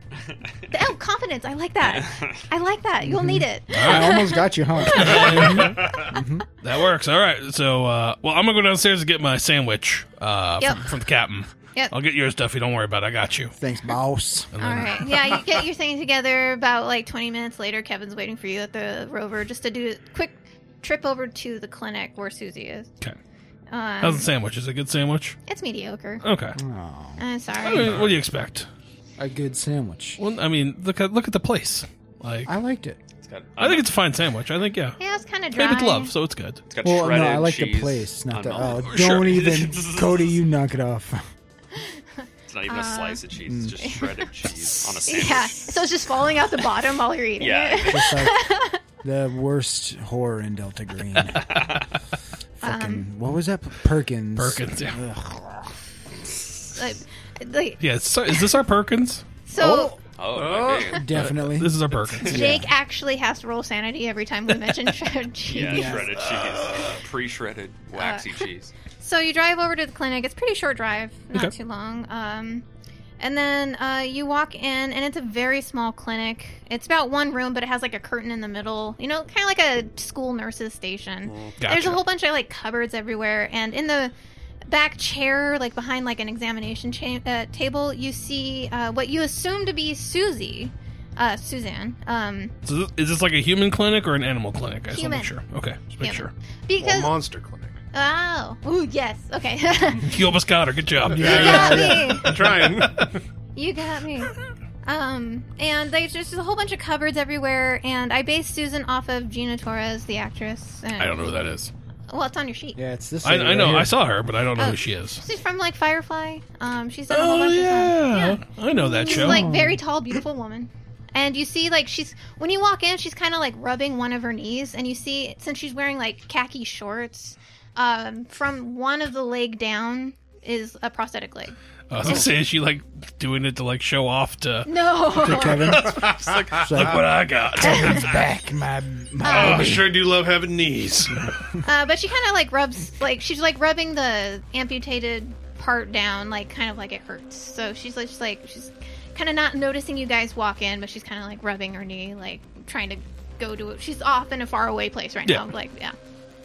Oh, confidence. I like that. I like that. You'll Mm-hmm. need it. I almost got you, huh? That works. All right. So, uh, well, I'm gonna go downstairs and get my sandwich uh, Yep. from, from the captain. Yep. I'll get yours, Duffy. Don't worry about it. I got you. Thanks, boss. All right. Yeah, you get your thing together about like 20 minutes later. Kevin's waiting for you at the rover just to do a quick trip over to the clinic where Susie is. Okay. How's Um, the sandwich? Is it a good sandwich? it's mediocre. Okay. Oh. I'm I sorry. mean, what do you expect? A good sandwich. Well, I mean, look at look at the place. Like, I liked it. It's got, I think it's a fine sandwich. I think yeah. Yeah, it's kind of dry. Maybe it's love, so it's good. it's got Well, no, shredded I like cheese. the place, not the. Oh, unmelted. don't Sure. even, Cody. You knock it off. It's not even a slice of cheese. It's just shredded cheese on a sandwich. Yeah. So it's just falling out the bottom while you're eating Yeah, it. Just like the worst horror in Delta Green. Fucking what was that? Perkins. Perkins. Yeah. Ugh. Like, like, Yeah. it's- so- is this our Perkins? so Oh, my goodness. Definitely. This is our Perkins. Jake actually has to roll sanity every time we mention shredded cheese. Yeah, shredded cheese. Pre-shredded, waxy cheese. So you drive over to the clinic. It's a pretty short drive, not Okay. too long. Um, and then uh, you walk in, and it's a very small clinic. It's about one room, but it has like a curtain in the middle. You know, kind of like a school nurses station. There's Mm, gotcha. a whole bunch of like cupboards everywhere, and in the back chair, like behind like an examination cha- uh, table, you see uh, what you assume to be Susie, uh, Suzanne. Um, So this, is this like a human clinic or an animal clinic? I just want Human. to make sure. Okay, just make Human. sure. Or because monster clinic. oh, ooh, yes, okay. You almost got her. Good job. You got me. I'm trying. You got me. Um, and there's just a whole bunch of cupboards everywhere, and I based Susan off of Gina Torres, the actress. And, I don't know who that is. Well, it's on your sheet. yeah, it's this. I, lady I know. right I here. saw her, but I don't know Oh. who she is. She's from like Firefly. Um, she's done a whole Oh bunch of stuff. yeah. I know that She's show. like very tall, beautiful woman. And you see, like she's when you walk in, she's kind of like rubbing one of her knees, and you see since she's wearing like khaki shorts, um, from one of the leg down is a prosthetic leg. I was gonna say, is she like doing it to like show off to No. Kevin. look what I got? Kevin's back, my, my I sure do love having knees. Uh, but she kind of like rubs, like she's like rubbing the amputated part down, like kind of like it hurts. So she's like, she's like, she's kind of not noticing you guys walk in, but she's kind of like rubbing her knee, like trying to go to it. She's off in a faraway place right Yeah. now, like yeah.